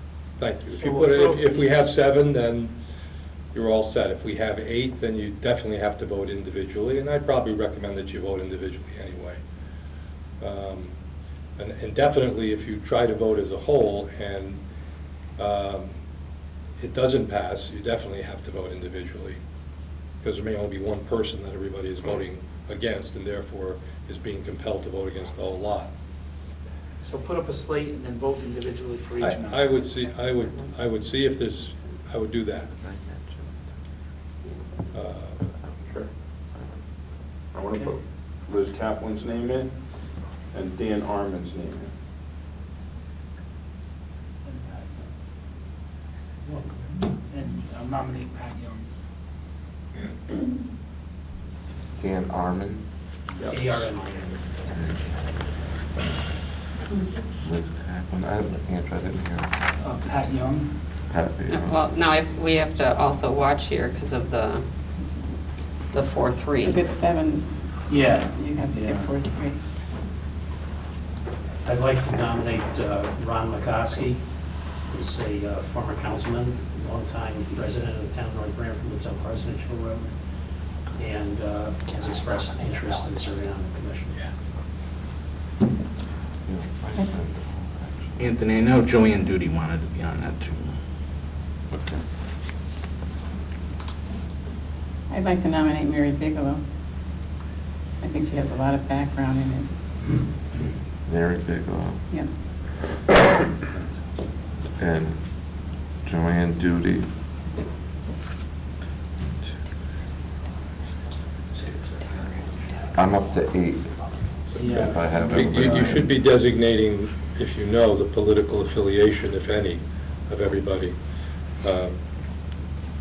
thank you. If you So put, it- we'll- if, if we have seven, then you're all set. If we have eight, then you definitely have to vote individually, and I'd probably recommend that you vote individually anyway. Um, And and definitely, if you try to vote as a whole and um, it doesn't pass, you definitely have to vote individually, because there may only be one person that everybody is voting against, and therefore is being compelled to vote against the whole lot. So put up a slate and then vote individually for each member. I I would see, I would, I would see if there's, I would do that. Uh, Sure. I want to put Liz Kaplan's name in and Dan Arman's name in. And I'll nominate Pat Young, Dan Arman. A-R-M-I-N. Liz Kaplan. I have my hand, I didn't hear. Uh, Pat Young, Pat, you know. Uh, Well, now, if- we have to also watch here because of the, the If it's 4-3. seven, yeah. you have to get Yeah. four, three. I'd like to nominate uh, Ron McCoskey, who's a uh, former councilman, longtime resident of the town of North Branford, lives on Parsonage Hill Road, and uh, has expressed interest in serving on the commission. Anthony, I know Joanne Duty wanted to be on that too. I'd like to nominate Mary Bigelow. I think she has a lot of background in it. Mary Bigelow Yeah, and Joanne Duty. I'm up to eight. If I have You, you- you everybody. should be designating, if you know, the political affiliation, if any, of everybody. Um,